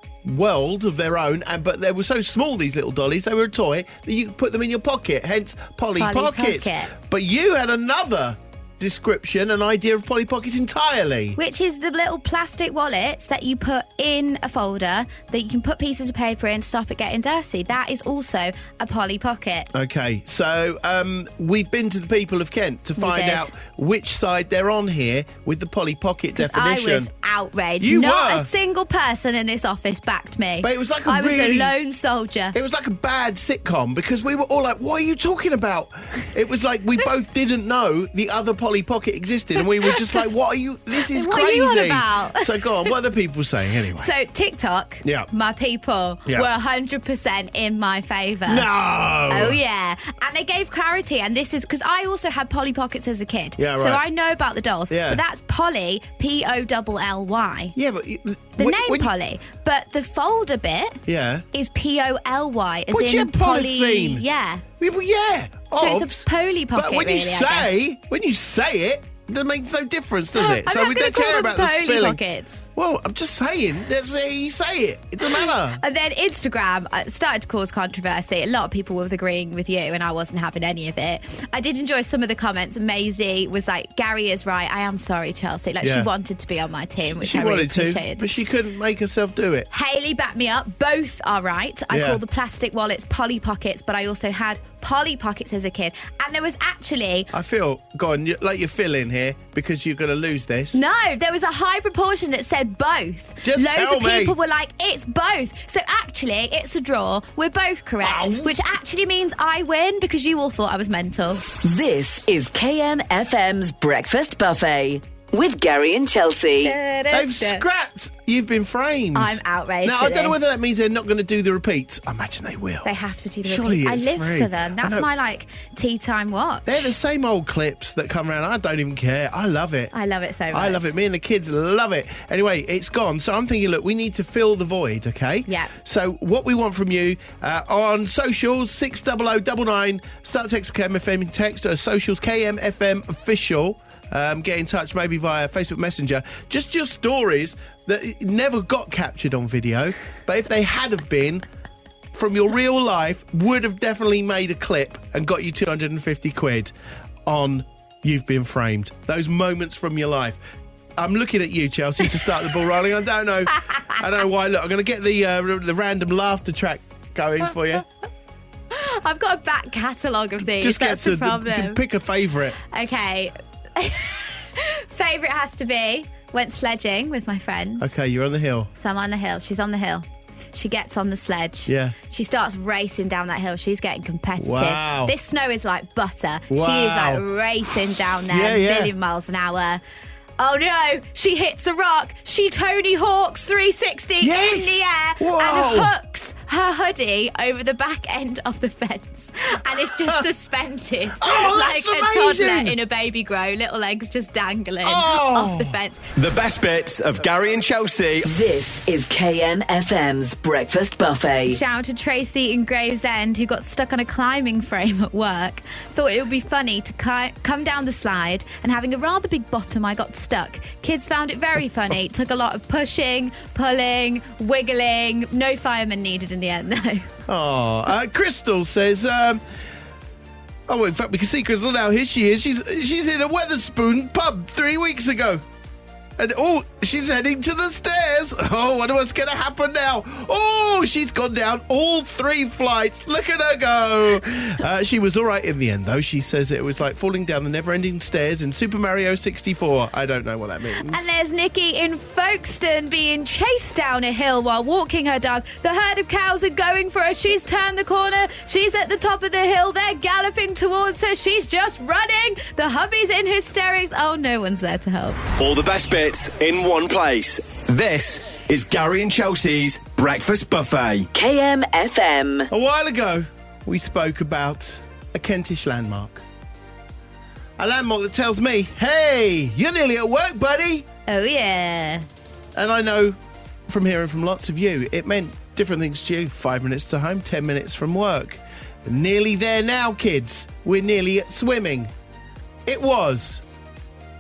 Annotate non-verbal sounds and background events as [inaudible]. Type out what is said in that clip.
world of their own and but they were so small these little dollies they were a toy that you could put them in your pocket hence polly, Polly pockets Pocket. but you had another description an idea of polly pockets entirely Which is the little plastic wallets that you put in a folder that you can put pieces of paper in to stop it getting dirty. That is also a Polly Pocket. okay so um we've been to the people of kent to find did. out which side they're on here with the polly pocket I definition was outrage. You Not were. a single person in this office backed me. But it was like a I was really- a lone soldier. It was like a bad sitcom because we were all like, "What are you talking about?" It was like we both didn't know the other Polly Pocket existed, and we were just like, "What are you? This is What are crazy." you on about? So go on. What are the people saying anyway? So TikTok, Yeah. my people Yeah. were 100% in my favour. no. Oh yeah, and they gave clarity, and this is because I also had Polly Pockets as a kid, Yeah, so right. I know about the dolls. Yeah. But that's Polly, P O L L Y, Yeah, but you- the when- name when you- Polly. But the folder bit Yeah. is P O L Y, as What's in your Polly. polythene? Yeah, Yeah, well, yeah. So it's a Ovs. Polly But Pocket, when you really, I say when you say it, that makes no difference, does it? I'm so not we gonna don't care call them about the Polly spilling. Pockets. Well, I'm just saying. That's how you say it. [laughs] It doesn't matter. And then Instagram uh, started to cause controversy. A lot of people were agreeing with you, and I wasn't having any of it. I did enjoy some of the comments. Maisie was like, "Gary is right. I am sorry, Chelsea." Like Yeah. she wanted to be on my team, which she I really wanted to, appreciated. but she couldn't make herself do it. Haley backed me up. Both are right. I Yeah. call the plastic wallets Polly Pockets, but I also had Polly Pockets as a kid. And there was actually. I feel, go on, you, like you're filling here because you're going to lose this. No, there was a high proportion that said both. Just Loads tell of me. people were like, it's both. So actually, it's a draw. We're both correct, Ow. which actually means I win because you all thought I was mental. This is KMFM's Breakfast Buffet with Gary and Chelsea. They've scrapped. You've been framed. I'm outraged Now, at I don't know this. whether that means they're not going to do the repeats. I imagine they will. They have to do the Surely repeats. I it's live free. for them. I That's know. my like tea time watch. They're the same old clips that come around. I don't even care. I love it. I love it so much. I love it. Me and the kids love it. Anyway, it's gone. So I'm thinking, look, we need to fill the void, okay? Yeah. So what we want from you uh, on socials, 60099, start text with KMFM in text, or socials, KMFM official. Um, get in touch maybe via Facebook Messenger. Just your stories that never got captured on video, but if they had have been, from your real life would have definitely made a clip and got you 250 quid on You've Been Framed. Those moments from your life. I'm looking at you, Chelsea, to start the ball rolling. I don't know. I don't know why. Look, I'm going to get the uh, the random laughter track going [laughs] for you. I've got a back catalogue of these. Just That's get to, the problem. to pick a favourite. Okay. [laughs] Favourite has to be went sledging with my friends. Okay, you're on the hill. So I'm on the hill. She's on the hill. She gets on the sledge. Yeah. She starts racing down that hill. She's getting competitive. Wow. This snow is like butter. She is Wow. like racing down there, Yeah, yeah. million miles an hour. Oh no, she hits a rock. She Tony Hawks 360 in Yes. the air Whoa. and hooks her hoodie over the back end of the fence and it's [laughs] just suspended Oh, like that's a toddler amazing. in a baby grow, little legs just dangling Oh. off the fence. The best bits of Gary and Chelsea. This is KMFM's Breakfast Buffet. Shout out to Tracy in Gravesend, who got stuck on a climbing frame at work. Thought it would be funny to ki- come down the slide, and having a rather big bottom, I got stuck. Kids found it very funny. Took a lot of pushing, pulling, wiggling. No firemen needed in the end, though. Oh, uh, Crystal says. Um, oh, in fact, we can see Crystal now. Here she is. She's she's in a Weatherspoon pub three weeks ago. And oh, she's heading to the stairs. Oh, wonder what's going to happen now. Oh, she's gone down all three flights. Look at her go. Uh, she was all right in the end, though. She says it was like falling down the never ending stairs in Super Mario 64. I don't know what that means. And there's Nikki in Folkestone being chased down a hill while walking her dog. The herd of cows are going for her. She's turned the corner. She's at the top of the hill. They're galloping towards her. She's just running. The hubby's in hysterics. Oh, no one's there to help. All the best bits in one place. This is Gary and Chelsea's Breakfast Buffet. KMFM. A while ago, we spoke about a Kentish landmark. A landmark that tells me, hey, you're nearly at work, buddy. Oh, yeah. And I know from hearing from lots of you, it meant different things to you. Five minutes to home, 10 minutes from work. Nearly there now, kids. We're nearly at swimming. It was